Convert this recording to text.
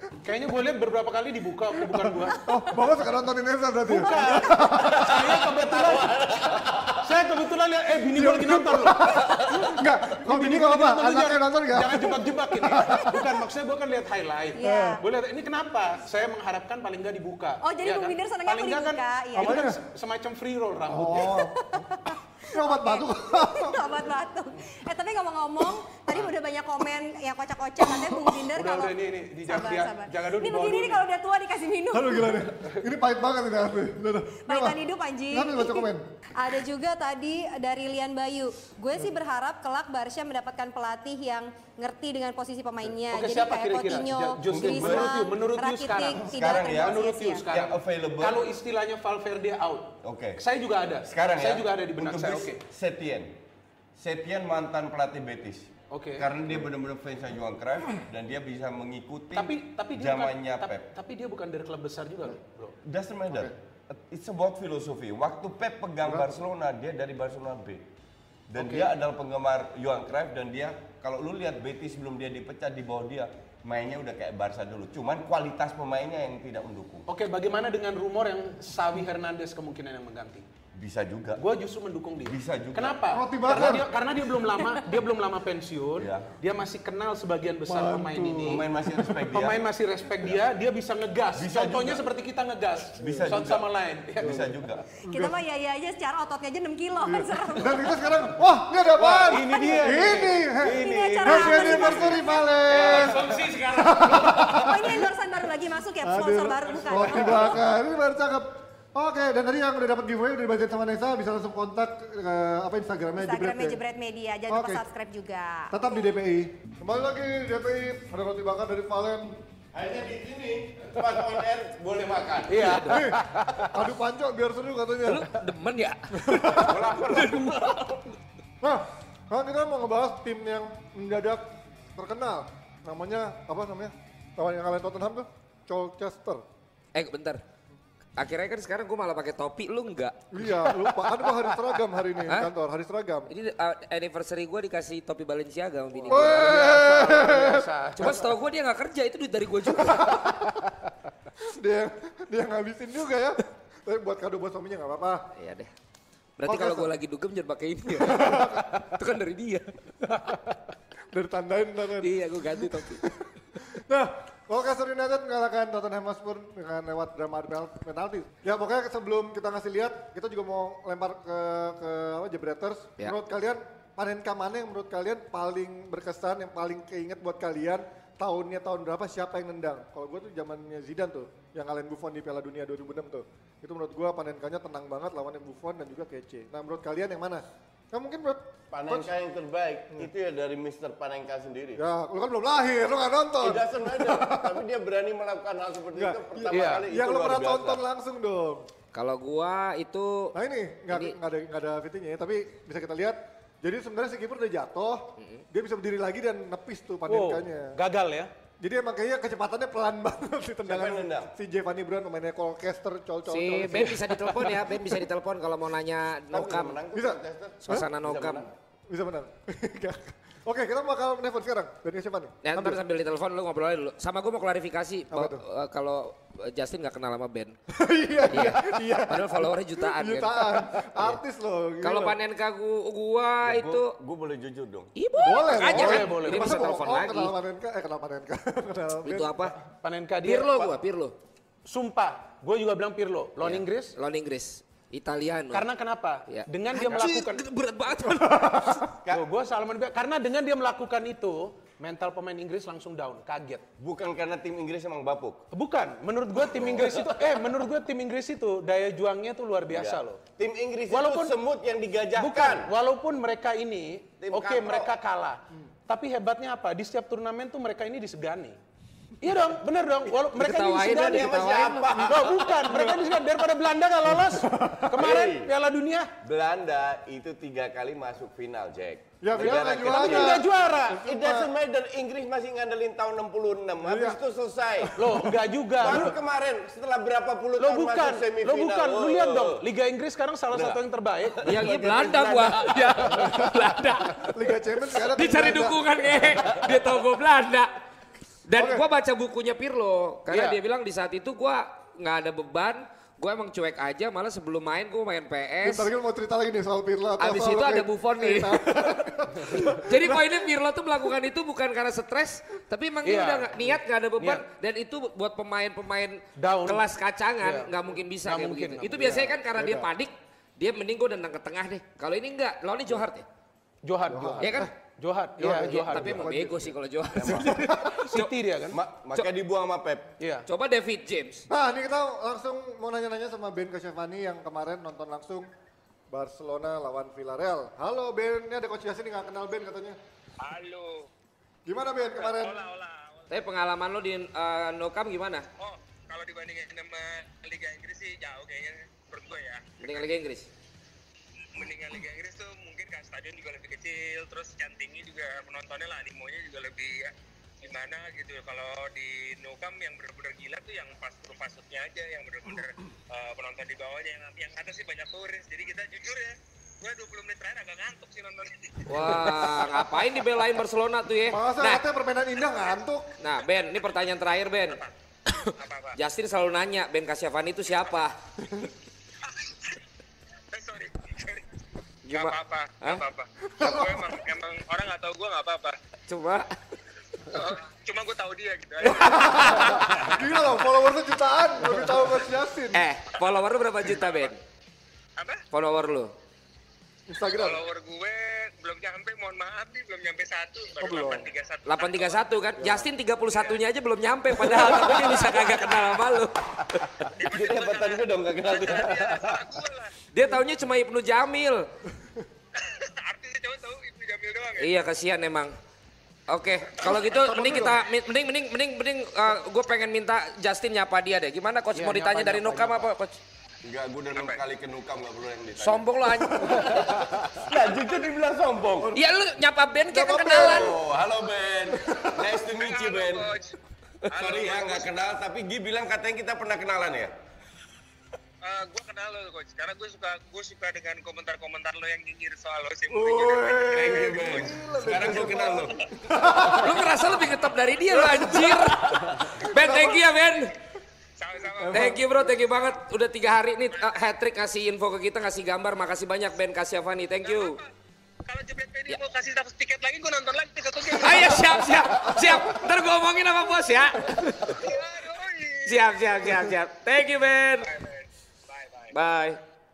Kayaknya gue lihat beberapa kali dibuka, bukan gue. Oh, Bapak suka nonton Indonesia berarti ya? Bukan. saya kebetulan, saya kebetulan lihat, eh bini gue lagi nonton loh. Enggak, kalau Bini ini gua kalau Iya. apa? lagi lu Anaknya jangan- nonton nggak? Jangan jebak-jebak ini. Bukan, maksudnya gue kan lihat highlight. Iya. Gue lihat, ini kenapa? Saya mengharapkan paling nggak dibuka. Oh, jadi Iya Bung Binder senangnya Paling aku nggak dibuka, Kan, iya. Itu kan Apanya? se- semacam free roll rambutnya. Oh. Ini obat batuk. obat batuk. Eh tapi ngomong-ngomong, tadi udah banyak komen yang kocak-kocak katanya Bung Binder Udah, kalau udah, ini, ini, di- jangan- jangan dulu, Ini dibawa begini dulu. nih kalau udah tua dikasih minum. Aduh gila nih. Ini pahit banget ini asli. Udah, udah. Ini apa? Pahitan hidup anjing. Kenapa baca komen? Ada juga tadi dari Lian Bayu. Gue sih berharap kelak Barsha mendapatkan pelatih yang ngerti dengan posisi pemainnya. Oke, Jadi siapa kayak kira-kira? Coutinho, Ja- Jose, menurut you- Griezmann, menurut you Rakitic sekarang? tidak Sekarang akan ya. Menurut you sia-sia. sekarang, Yang available. kalau istilahnya Valverde out, Oke. saya juga ada. Sekarang saya ya. juga ada di benak untuk saya. bis- Oke. Setien. Setien mantan pelatih Betis. Oke. Karena dia benar-benar fansnya Johan Cruyff dan dia bisa mengikuti Tapi tapi dia zamannya bukan, Pep. tap- tapi dia bukan dari klub besar juga, loh, Bro. Doesn't matter. It's about philosophy. Waktu Pep pegang Barcelona, dia dari Barcelona B. Dan dia adalah penggemar Johan Cruyff dan dia kalau lu lihat Betis sebelum dia dipecat di bawah dia mainnya udah kayak Barca dulu. Cuman kualitas pemainnya yang tidak mendukung. Oke, bagaimana dengan rumor yang Sawi Hernandez kemungkinan yang mengganti? Bisa juga. Gue justru mendukung dia. Bisa juga. Kenapa? Roti bakar. karena dia karena dia belum lama dia belum lama pensiun. Iya. Dia masih kenal sebagian besar pemain ini. Pemain masih respect dia. Pemain masih respect dia, dia bisa ngegas. Bisa Contohnya juga. seperti kita ngegas. Bisa satu juga. sama lain. Ya. Bisa juga. Kita mah ya ya aja secara ototnya aja 6 kilo Iya. kan serem. Dan kita sekarang, wah ini ada apaan? Wah, ini dia nih. Ini. Ini Ini. acara apa Happy sih, anniversary Valen. Oh ini endorsan baru lagi masuk ya, sponsor baru bukan. Wah, ini Oh. bakar. Ini baru cakep. Oke, dan tadi yang udah dapat giveaway udah dibacain sama Nesa bisa langsung kontak ke apa Instagramnya Instagramnya Jebret ya? Jebret Media, jangan lupa Oke. subscribe juga. Tetap di DPI. Kembali lagi di DPI ada roti bakar dari Valen. Akhirnya di sini pas on air boleh makan. Iya. Nih, adu panco biar seru katanya. Demen ya? Nah, sekarang kita mau ngebahas tim yang mendadak terkenal. Namanya apa namanya? Lawan yang kalian Tottenham tuh Colchester. Eh bentar. Akhirnya kan sekarang gue malah pakai topi, lu enggak. Iya, lupa. Kan gua hari seragam hari ini di Hah? kantor, hari seragam. Ini uh, anniversary gue dikasih topi Balenciaga sama bini gue. Weh, Cuma setahu gue dia nggak kerja, itu duit dari gue juga. dia dia ngabisin juga ya. Tapi buat kado buat suaminya nggak apa-apa. Oh, Iya deh. Berarti Oke, kalau so- gue lagi dugem jangan pakai ini ya. itu kan dari dia. Dari tandain ntar kan. Iya, gue ganti topi. Nah, Colchester United mengalahkan Tottenham Hotspur dengan lewat drama adu penal- penalti. Ya pokoknya sebelum kita ngasih lihat, kita juga mau lempar ke ke apa Jebreters. Ya. Menurut kalian Panenka mana yang menurut kalian paling berkesan, yang paling keinget buat kalian? Tahunnya tahun berapa siapa yang nendang? Kalau gue tuh zamannya Zidane tuh, yang ngalahin Buffon di Piala Dunia 2006 tuh. Itu menurut gue Panenkanya tenang banget lawannya Buffon dan juga kece. Nah menurut kalian yang mana? Nah mungkin menurut Panenka yang terbaik itu ya dari Mr. Panenka sendiri. Hmm. Ya, lu kan belum lahir, lu gak nonton. Tidak sengaja, tapi dia berani melakukan hal seperti Enggak. itu pertama Iya. kali. yang itu lu luar pernah biasa. tonton langsung dong. Kalau gue itu Nah ini nggak Ini- nggak ada nggak ada fittingnya ya, tapi bisa kita lihat. Jadi sebenarnya si kiper udah jatuh, dia bisa berdiri lagi dan nepis tuh Wow, Oh, panenkanya. gagal ya. Jadi emang kayaknya kecepatannya pelan banget si tendangan yang nendang? si Giovanni Brown pemainnya Colchester col col. col. si Ben bisa ditelepon ya, Ben bisa ditelepon kalau mau nanya Tahu bisa nokam. menang tuh, Bisa. Manchester. Suasana nokam. Bisa benar. Nggak. Oke, kita bakal menelpon sekarang. Dari siapa nih? Ya ntar Ambil. sambil ditelepon lu ngobrol aja dulu. Sama gue mau klarifikasi bahwa, tuh? eh, kalau eh, Justin gak kenal sama Ben. Iya, iya, iya. Padahal followernya jutaan kan. Jutaan. iya. Artis loh. gila. Kalau Panenka gua, gua itu Gua- gua boleh jujur dong. Ibu, boleh, makanya boleh, kan. boleh. Dia Masa bisa bohong? telepon Oh, lagi. Kenal Panenka, eh kenal Panenka. kenal Itu apa? Panenka dia. Pirlo Pa- gua, Pirlo. Sumpah, gue juga bilang Pirlo. Lawan Iya. Inggris. Lawan Inggris. Italiano. Karena kenapa? Ya. Dengan dia Anjir, melakukan berat banget. gue Salman bilang, karena dengan dia melakukan itu, mental pemain Inggris langsung down, kaget. Bukan karena tim Inggris emang bapuk. Bukan, menurut gue tim Inggris itu, eh menurut gue tim Inggris itu daya juangnya tuh luar biasa Enggak. loh. Tim Inggris Walaupun- itu semut yang digajahkan. Bukan, walaupun mereka Ya, ini, kan? Tim oke kaprok. mereka kalah. Tapi hebatnya apa? Di setiap turnamen tuh mereka ini disegani. Iya dong, bener dong. Walau mereka ini Diketawain Sudan ya dan Mas ya. diketawain. Oh, bukan, mereka di Sudan daripada Belanda nggak lolos kemarin Hey. Piala Dunia. Belanda itu tiga kali masuk final, Jack. Ya, final Negara nggak kecil. Tapi kan Juara. nggak juara. It doesn't matter, Inggris masih ngandelin tahun 66, habis Iya. itu selesai. Loh, nggak juga. Baru Lu- kemarin, setelah berapa puluh Lo tahun bukan, masuk semifinal. lo bukan, Oh, lu lihat oh, dong. oh. Liga Inggris sekarang salah satu yang terbaik. Iya, iya Belanda gua. Iya, Belanda. Liga Champions nggak ada. tapi nggak Dicari ada. dukungan ngehe. Dia tahu gua Belanda. Dan Oke. gua baca bukunya Pirlo karena Iya. dia bilang di saat itu gua nggak ada beban, gua emang cuek aja, malah sebelum main gua main PS. Bentar lagi mau cerita lagi nih soal Pirlo atau Abis soal itu Lukaku. ada Buffon nih. Jadi poinnya Pirlo tuh melakukan itu bukan karena stres, tapi emang dia Iya. udah nggak- niat nggak ada beban Niat. dan itu buat pemain-pemain Down. kelas kacangan Iya. nggak mungkin bisa Nggak kayak mungkin, begitu. nggak Itu mungkin. Iya. biasanya kan karena dia panik, dia mending gue tendang ke tengah deh. Kalau ini enggak, lawannya Johar ya. Johan, Johan. Iya kan? Johan, iya Johar, Johan. tapi emang bego sih kalau Johar. City dia kan? Ma- makanya dibuang sama Pep. Iya. Coba David James. Nah, ini kita langsung mau nanya-nanya sama Ben Kasyafani yang kemarin nonton langsung Barcelona lawan Villarreal. Halo Ben, ini ada coach Yasin nggak kenal Ben katanya. Halo. Gimana Ben kemarin? Hola, hola. Tapi pengalaman lo di eh, No Camp gimana? Oh, kalau dibandingin sama Liga Inggris sih jauh kayaknya menurut gue ya. Mendingan Liga Inggris. Mendingan Liga Inggris tuh mungkin kan stadion juga lebih kecil, terus cantingnya juga penontonnya lah animonya juga lebih ya, gimana gitu. Kalau di No Camp yang benar-benar gila tuh yang pas turun pasutnya aja, yang benar-benar eh, penonton di bawahnya yang yang atas sih banyak turis. Jadi kita jujur ya, gue 20 menit terakhir agak ngantuk sih nonton. Wah, ngapain dibelain Barcelona tuh ya? Masa Nah, katanya permainan indah ngantuk. nah Ben, ini pertanyaan terakhir Ben. Apa-apa. Justin selalu nanya Ben Kasyafani itu siapa? Eh, sorry, sorry. Gak Gimana? apa-apa, Hah? gak apa-apa. Gue emang, emang orang gak tau gue gak apa-apa. Coba. Oh, Cuma gue tahu dia gitu aja. Gila loh, followersnya jutaan, lebih tahu coach Yasin. Eh, follower lu berapa juta Ben? Apa? Follower lu? Instagram. Follower gue belum nyampe, mohon maaf nih, belum nyampe satu. Oh, belum. Baru 831. 831 kan? Justin 31-nya aja belum nyampe padahal tapi dia bisa kagak kenal sama lu. Jadi dapetan gue dong, gak kenal tuh. Gue Nah, lah. Dia taunya cuma Ibnu Jamil. Artinya cowok tahu Ibu Jamil doang ya. Iya kasihan emang. Oke, kalau gitu mending kita mending mending mending mending gue pengen minta Justin nyapa dia deh. Gimana coach Iya, mau ditanya nyapa, dari nyapa, Nukam nyapa. apa coach? Enggak, gue udah enam kali ke Nukam, gak perlu yang ditanya. Sombong lo aja. Nah, jujur dibilang sombong. Iya lu nyapa Ben kayak kenalan. Oh, halo Ben. Nice to meet you, Halo, Ben. Coach. Halo, Sorry ya, nggak kenal, tapi Gi bilang katanya kita pernah kenalan ya? Eh, gue kenal lo coach, karena gue suka gue suka dengan komentar-komentar lo yang nyinyir soal lo sih. Thank you, Ben. Sekarang gue kenal lo. Lu ngerasa lebih ngetop dari dia lu anjir. Ben thank you ya Ben. Sama-sama. Thank you bro, thank you banget. Udah tiga hari nih uh, Hattrick ngasih info ke kita, ngasih gambar. Makasih banyak Ben Kasyafani, thank you. Kalau jebret PD mau kasih status tiket lagi, gue nonton lagi. Satu game. Ayo Iya, siap, siap, siap. Ntar gue omongin sama bos ya. Iya, yoi. Siap, siap, siap, siap. Thank you Ben. Bye, man. Bye, bye. Bye.